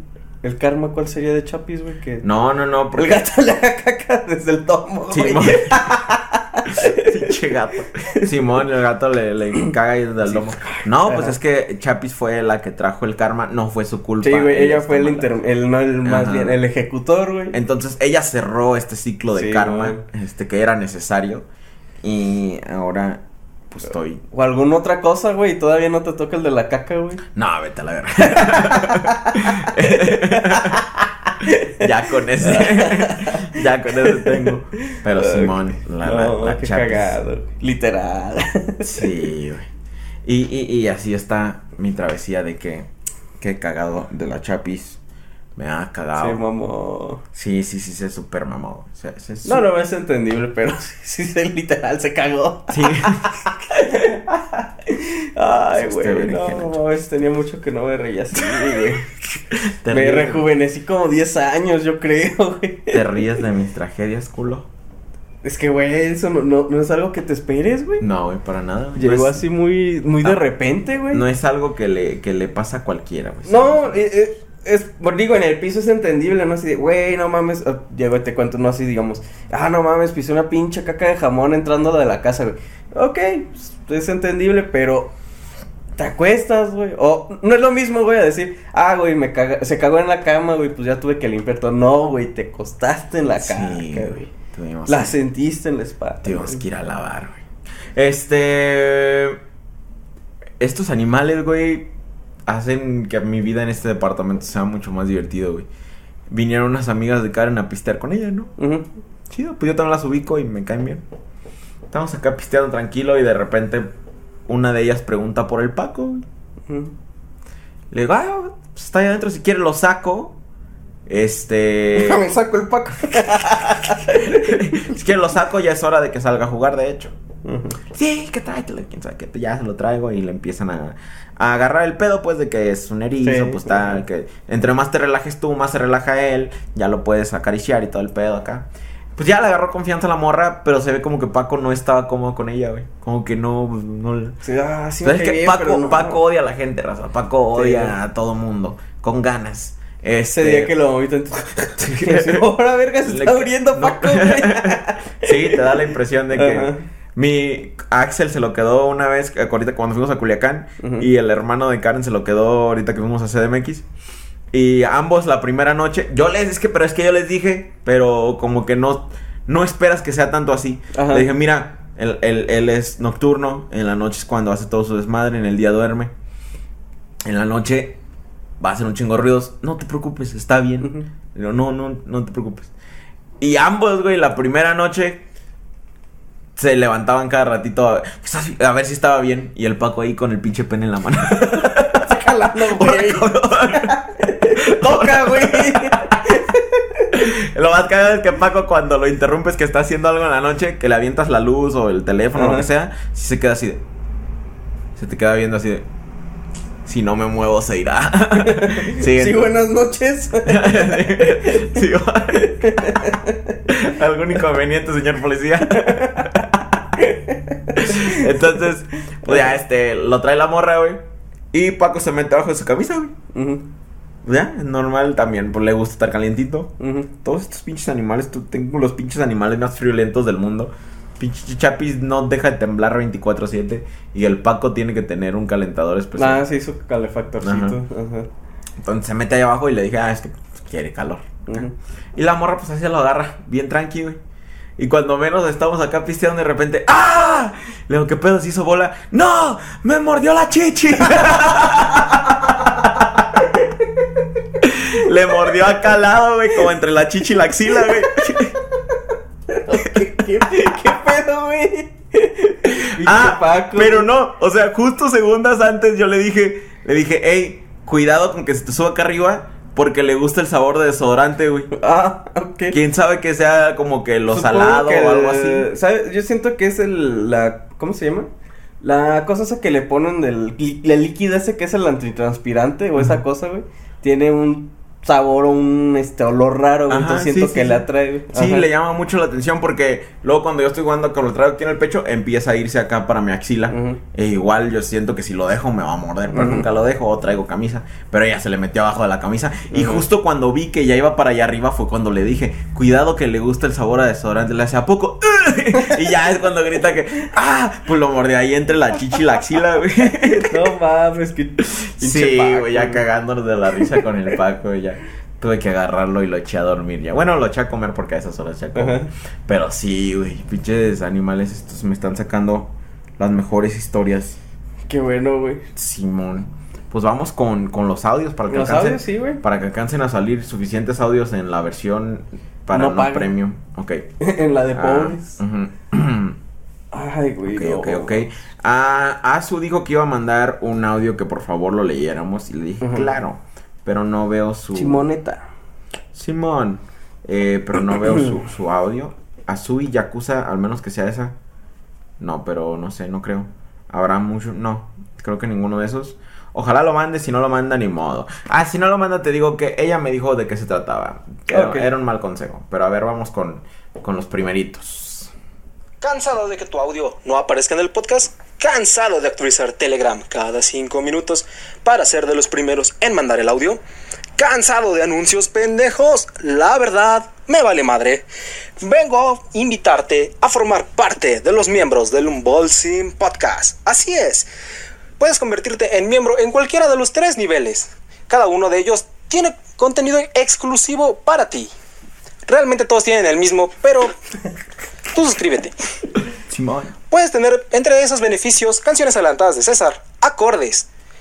el karma, ¿cuál sería de Chapis, güey? Que No, no, no. el Porque... gato le haga caca desde el tomo, güey. Pinche gato. Simón, el gato le, le caga ahí desde el lomo. No, pues Ajá. es que Chapis fue la que trajo el karma, no fue su culpa. Sí, güey, ella fue el, inter, el, no, el más Ajá. bien, el ejecutor, güey. Entonces ella cerró este ciclo de Sí, karma, güey. este que era necesario. Y ahora, pues estoy. O alguna otra cosa, güey, y todavía no te toca el de la caca, güey. No, vete a la verga. ya con ese. ya con ese tengo. Pero Simón, la, la, no, la qué Chapis. cagado. Literal. Sí, güey. Y, y, y así está mi travesía de que, que cagado de la Chapis. Me ha Sí, cagado. mamó. Sí, sí, sí, se super mamó. Se- se No, no es entendible, pero sí, sí, sí, literal se cagó. Sí. Ay, güey, no, tenía mucho que no me reía así, güey. Me ríes- rejuvenecí como 10 años, yo creo, güey. Te ríes de mis tragedias, culo. Es que, güey, eso no, no, no es algo que te esperes, güey. No, güey, para nada. Llegó así muy, muy de Ah, repente, güey. No es algo que le, que le pasa a cualquiera, güey. No, eh, eh, es, digo, en el piso es entendible, ¿no? Así de, güey, no mames, ah, llego y te cuento, no así, digamos, ah, no mames, pisé una pinche caca de jamón entrando de la casa, güey. Ok, pues, es entendible, pero te acuestas, güey. O no es lo mismo, güey, a decir, ah, güey, me caga, se cagó en la cama, güey, pues ya tuve que limpiar todo. No, güey, te acostaste en la Sí, caca, güey. La sentiste en la espalda. tuvimos que ir a lavar, güey. Este. Estos animales, güey, hacen que mi vida en este departamento sea mucho más divertido, güey. Vinieron unas amigas de Karen a pistear con ella, ¿no? Ujú. Chido, pues yo también las ubico y me caen bien. Estamos acá pisteando tranquilo y de repente una de ellas pregunta por el Paco, güey. Le digo, ah, pues está ahí adentro, si quiere lo saco. Este. Me saco el paco. si quiere lo saco, ya es hora de que salga a jugar, de hecho. Sí, que tráetelo, quién sabe qué. Ya se lo traigo y le empiezan a, a agarrar el pedo, pues, de que es un erizo, Sí, pues tal, que entre más te relajes tú, más se relaja él, ya lo puedes acariciar y todo el pedo acá. Pues ya le agarró confianza a la morra, pero se ve como que Paco no estaba cómodo con ella, güey. Como que no, pues, no Sí, ah, sí Pero me es que bien, Paco, no. Paco odia a la gente, raza. Paco odia a todo mundo, con ganas. Ese Este... día que lo vomito en tu... Ahora, verga, se Le- está muriendo. Paco, güey. sí, te da la impresión de que. Mi Axel se lo quedó una vez eh, ahorita cuando fuimos a Culiacán y el hermano de Karen se lo quedó ahorita que fuimos a CDMX. Y ambos la primera noche, yo les es que pero es que yo les dije, pero como que no no esperas que sea tanto así. Ajá. Le dije, "Mira, él, él- él es nocturno, en la noche es cuando hace todo su desmadre, en el día duerme. En la noche va a hacer un chingo de ruidos. No te preocupes, está bien." Digo, no, no, no te preocupes. Y ambos, güey, la primera noche se levantaban cada ratito a, "¿Estás bi- a ver si estaba bien. Y el Paco ahí con el pinche pene en la mano. Jalando, güey. Toca, güey. lo más cagado es que Paco cuando lo interrumpes que está haciendo algo en la noche, que le avientas la luz o el teléfono o lo que sea, si se queda así de... Se te queda viendo así de... Si no me muevo se irá. sí, Sí, buenas noches. Sí. ¿Algún inconveniente, señor policía? Entonces, pues ya, este, lo trae la morra, güey. Y Paco se mete abajo de su camisa, güey. Ujú, Ya, es normal también, pues le gusta estar calientito. ujú. Todos estos pinches animales, tú tengo los pinches animales más friolentos del mundo. Pinche Chapis no deja de temblar 24-7. Y el Paco tiene que tener un calentador especial. Ah, sí, su calefactorcito. Ajá. Entonces se mete ahí abajo y le dije, ah, es que quiere calor. Y la morra pues así lo agarra, bien tranqui, güey. Y cuando menos estamos acá pisteando de repente, ¡ah! Le digo, ¿qué pedo? Se hizo bola. ¡No! ¡Me mordió la chichi! Le mordió acá al lado, güey, como entre la chichi y la axila, güey. ¿Qué, pedo, güey? Ah, Paco. pero no, o sea, justo segundas antes yo le dije, le dije, hey, cuidado con que se te suba acá arriba, porque le gusta el sabor de desodorante, güey. Ah, ok. Quién sabe que sea como que lo Supongo salado que o algo así. ¿sabes? Yo siento que es el, la, ¿cómo se llama? La cosa esa que le ponen del, el líquido ese que es el antitranspirante o esa cosa, güey. Tiene un sabor o un, este, olor raro. Ajá, Entonces siento sí, que sí, le atrae. Sí, le llama mucho la atención porque luego cuando yo estoy jugando con lo traigo aquí en el pecho, empieza a irse acá para mi axila. E igual yo siento que si lo dejo me va a morder, pero nunca lo dejo o traigo camisa. Pero ella se le metió abajo de la camisa. Y justo cuando vi que ya iba para allá arriba fue cuando le dije, cuidado que le gusta el sabor a desodorante. Le hace a poco. y ya es cuando grita que, ah, pues lo mordí ahí entre la chichi y la axila, güey. No mames, que Sí, güey, ya cagándonos de la risa con el Paco, ya. Tuve que agarrarlo y lo eché a dormir ya. Bueno, lo eché a comer porque a esas horas eché a comer. Ajá. Pero sí, güey, pinches animales estos me están sacando las mejores historias. Qué bueno, güey. Simón. Pues vamos con, con los audios para que Los alcancen. audios, sí, güey. Para que alcancen a salir suficientes audios en la versión para No no, premium. Ok. en la de Ah, pobres. ujú. Ay, güey. Ok, no. ok, ok. Ah, Azu dijo que iba a mandar un audio que por favor lo leyéramos y le dije, claro. Pero no veo su... Chimoneta. Simón. Eh, pero no veo su, su audio. Azui Yakuza, al menos que sea esa. No, pero no sé, no creo. Habrá mucho. No, creo que ninguno de esos. Ojalá lo mande, si no lo manda, ni modo. Ah, si no lo manda, te digo que ella me dijo de qué se trataba. Era, era un mal consejo. Pero a ver, vamos con, con los primeritos. ¿Cansado de que tu audio no aparezca en el podcast? ¿Cansado de actualizar Telegram cada 5 minutos para ser de los primeros en mandar el audio? ¿Cansado de anuncios pendejos? La verdad, me vale madre. Vengo a invitarte a formar parte de los miembros del Unbolsing Podcast. Así es. Puedes convertirte en miembro en cualquiera de los tres niveles. Cada uno de ellos tiene contenido exclusivo para ti. Realmente todos tienen el mismo, pero tú suscríbete. Puedes tener entre esos beneficios canciones adelantadas de César, acordes,